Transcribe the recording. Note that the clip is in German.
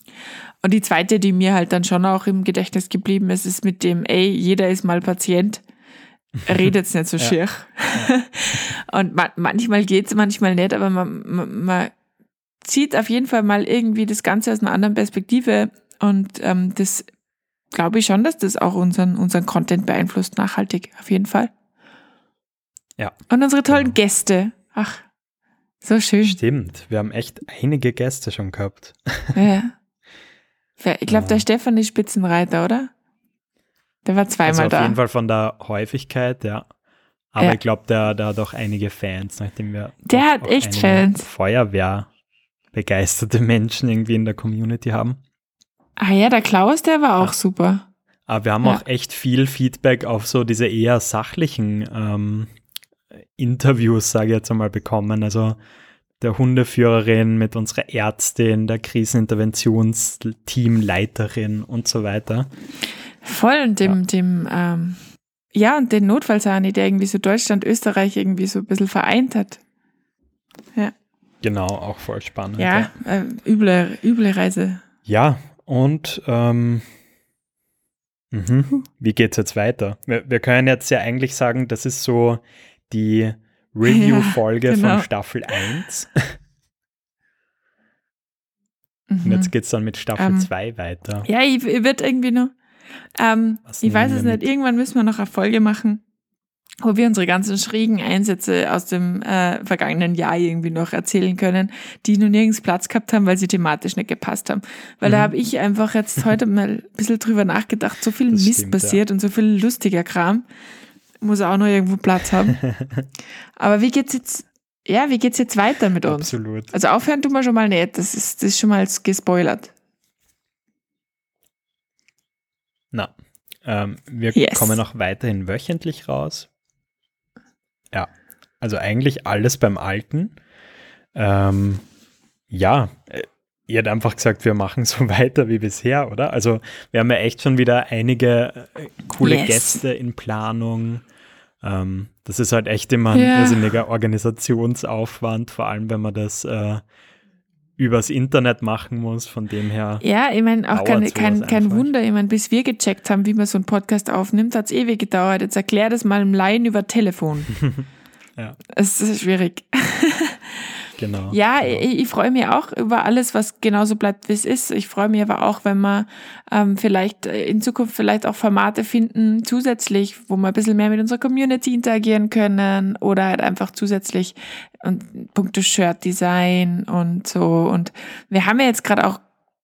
Und die zweite, die mir halt dann schon auch im Gedächtnis geblieben ist, ist mit dem, ey, jeder ist mal Patient. Redet's nicht so Ja. schier. Und ma manchmal geht's, manchmal nicht, aber man, man, man zieht auf jeden Fall mal irgendwie das Ganze aus einer anderen Perspektive. Und ähm, das glaube ich schon, dass das auch unseren, unseren Content beeinflusst, nachhaltig, auf jeden Fall. Ja. Und unsere tollen Genau. Gäste. Ach, so schön. Stimmt, wir haben echt einige Gäste schon gehabt. Ja. Ich glaube, der Stefan ist Spitzenreiter, oder? Der war zweimal Also auf da. jeden Fall von der Häufigkeit, ja. Aber Ja. ich glaube, der, der hat auch einige Fans, nachdem wir Der hat echt Fans. Feuerwehr begeisterte Menschen irgendwie in der Community haben. Ah ja, der Klaus, der war auch Ja. super. Aber wir haben Ja. auch echt viel Feedback auf so diese eher sachlichen ähm, Interviews, sage ich jetzt einmal, bekommen. Also der Hundeführerin mit unserer Ärztin, der Kriseninterventionsteamleiterin und so weiter. Voll und dem, dem, ähm, ja, und den Notfallsani, der irgendwie so Deutschland, Österreich irgendwie so ein bisschen vereint hat. Genau, auch voll spannend. Ja, äh, üble, üble Reise. Ja, und ähm, mhm. wie geht's jetzt weiter? Wir, wir können jetzt ja eigentlich sagen, das ist so die Review-Folge Ja, genau. von Staffel 1. Und Mhm. jetzt geht's dann mit Staffel Ähm, 2 weiter. Ja, ich, ich wird irgendwie noch. Ähm, ich weiß es nicht. Irgendwann müssen wir noch eine Folge machen, wo wir unsere ganzen schrägen Einsätze aus dem äh, vergangenen Jahr irgendwie noch erzählen können, die nur nirgends Platz gehabt haben, weil sie thematisch nicht gepasst haben. Weil da Mhm. habe ich einfach jetzt heute mal ein bisschen drüber nachgedacht. So viel Das Mist stimmt, passiert und so viel lustiger Kram. Muss auch noch irgendwo Platz haben. Aber wie geht's jetzt? Ja, wie geht's jetzt weiter mit uns? Absolut. Also aufhören tun wir schon mal nicht. Das ist, das ist schon mal gespoilert. Na, ähm, wir Yes. kommen auch weiterhin wöchentlich raus. Ja, also eigentlich alles beim Alten. Ähm, ja, äh, ihr habt einfach gesagt, wir machen so weiter wie bisher, oder? Also wir haben ja echt schon wieder einige äh, coole Yes. Gäste in Planung. Ähm, das ist halt echt immer ein Ja. irrsinniger Organisationsaufwand, vor allem wenn man das äh, übers Internet machen muss. Von dem her, Ja, ich meine, auch kein, kein, kein. Wunder. Ich meine, bis wir gecheckt haben, wie man so einen Podcast aufnimmt, hat es ewig gedauert. Jetzt erklär das mal im Laien über Telefon. Ja. Es ist schwierig. genau. Ja, genau. ich, ich freue mich auch über alles, was genauso bleibt, wie es ist. Ich freue mich aber auch, wenn wir ähm, vielleicht äh, in Zukunft vielleicht auch Formate finden, zusätzlich, wo wir ein bisschen mehr mit unserer Community interagieren können oder halt einfach zusätzlich und Punkte Shirt-Design und so. Und wir haben ja jetzt gerade auch